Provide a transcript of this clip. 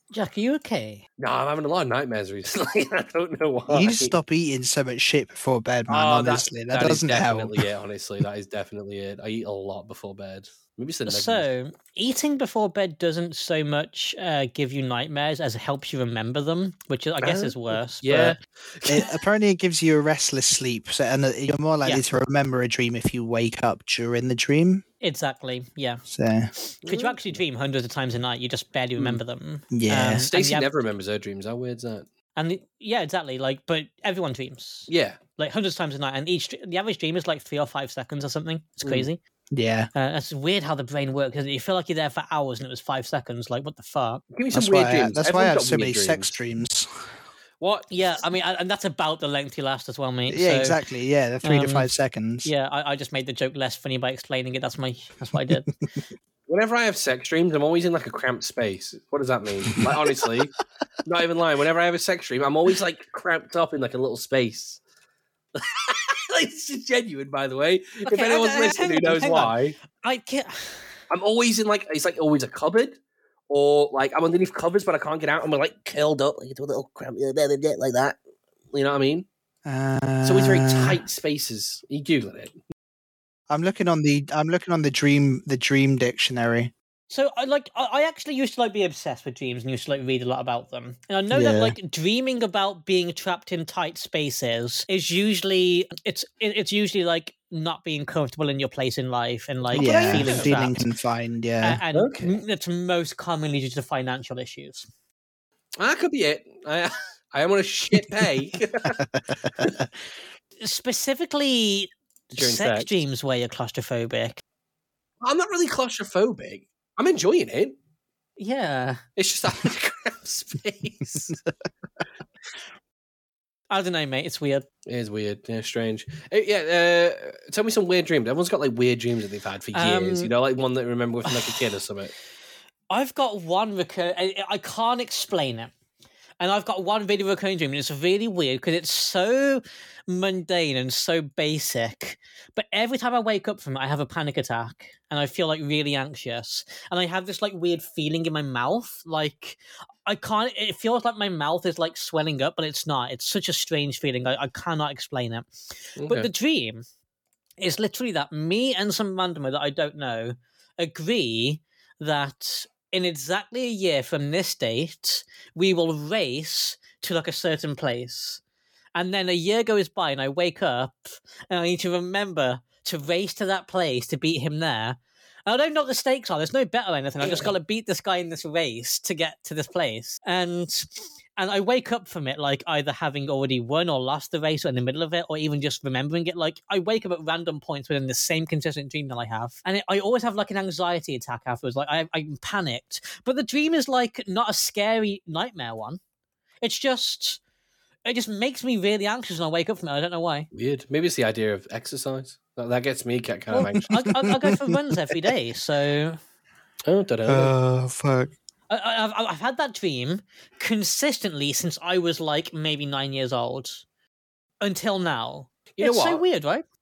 Jack, are you okay? No, I'm having a lot of nightmares recently. I don't know why. you need to stop eating so much shit before bed, Oh, man. that- honestly, that, is doesn't help. definitely it. Honestly, that is definitely it. I eat a lot before bed. Maybe it's the nuggies. So, eating before bed doesn't so much uh, give you nightmares as it helps you remember them, which I guess Oh, is worse. yeah. It, apparently, it gives you a restless sleep, so and that you're more likely to remember a dream if you wake up during the dream. but- Exactly. Yeah. So, Because you actually dream hundreds of times a night, you just barely Hmm. remember them. Yeah. and Stacey the av- never remembers her dreams. How weird's that? And the, yeah, exactly. Like, but everyone dreams Yeah, like hundreds of times a night, and each dr- the average dream is like three or five seconds or something. It's Hmm. crazy. yeah, Uh, that's weird how the brain works. Cause you feel like you're there for hours and it was five seconds. Like, what the fuck? give me some that's why. weird I, dreams. that's why I Everyone's have got so weird many dreams. sex dreams. What? Yeah, I mean, and and that's about the length you last as well, mate. yeah, so- exactly. Yeah, they're three to um, five seconds. Yeah, I, I just made the joke less funny by explaining it. That's my that's what I did. Whenever I have sex dreams, I'm always in like a cramped space. What does that mean? Like honestly, not even lying. Whenever I have a sex dream, I'm always like cramped up in like a little space. like, this is genuine, by the way. if Okay, anyone's hang on, listening who hang on, knows hang on. why. I can't. I'm always in like it's like always a cupboard, or like I'm underneath covers, but I can't get out, and we're like curled up, like into a little cramp, like that. You know what I mean? It's always very Uh, tight spaces. You googling it? I'm looking on the I'm looking on the dream the dream dictionary. So I like I, I actually used to like be obsessed with dreams and used to like read a lot about them. And I know Yeah. that like dreaming about being trapped in tight spaces is usually it's it, it's usually like not being comfortable in your place in life and like yeah, feeling yeah. feeling trapped. confined. A- Yeah, and Okay. m- it's most commonly due to financial issues. That could be it. I I am on a shit pay Specifically, during sex sex. dreams where you're claustrophobic. I'm not really claustrophobic. I'm enjoying it. Yeah. It's just that cramped space. I don't know, mate. It's weird. it is weird. Yeah, strange. Eh, yeah. Uh, tell me some weird dreams. Everyone's got like weird dreams that they've had for years. Um, you know, like one that I remember from like a kid or something. I've got one recur. I, I can't explain it, and I've got one really recurring dream, and it's really weird because it's so mundane and so basic. But every time I wake up from it, I have a panic attack, and I feel like really anxious, and I have this like weird feeling in my mouth, like. I can't. It feels like my mouth is like swelling up, but it's not. It's such a strange feeling. I, I cannot explain it. But the dream is literally that me and some randomer that I don't know agree that in exactly a year from this date, we will race to like a certain place. And then a year goes by and I wake up and I need to remember to race to that place to beat him there. And I don't know what the stakes are. There's no bet or anything. I've just got to beat this guy in this race to get to this place. And and I wake up from it like either having already won or lost the race or in the middle of it or even just remembering it. Like I wake up at random points within the same consistent dream that I have. And it, I always have like an anxiety attack afterwards. Like I, I'm panicked. But the dream is like not a scary nightmare one. It's just It just makes me really anxious when I wake up from it. I don't know why. Weird. Maybe it's the idea of exercise. That, that gets me kind of Well, anxious. Oh, I, I, I go for runs every day, so Oh, don't know. Oh, fuck. I, I- I've, I've had that dream consistently since I was like maybe nine years old until now. you know it's what? so weird, right?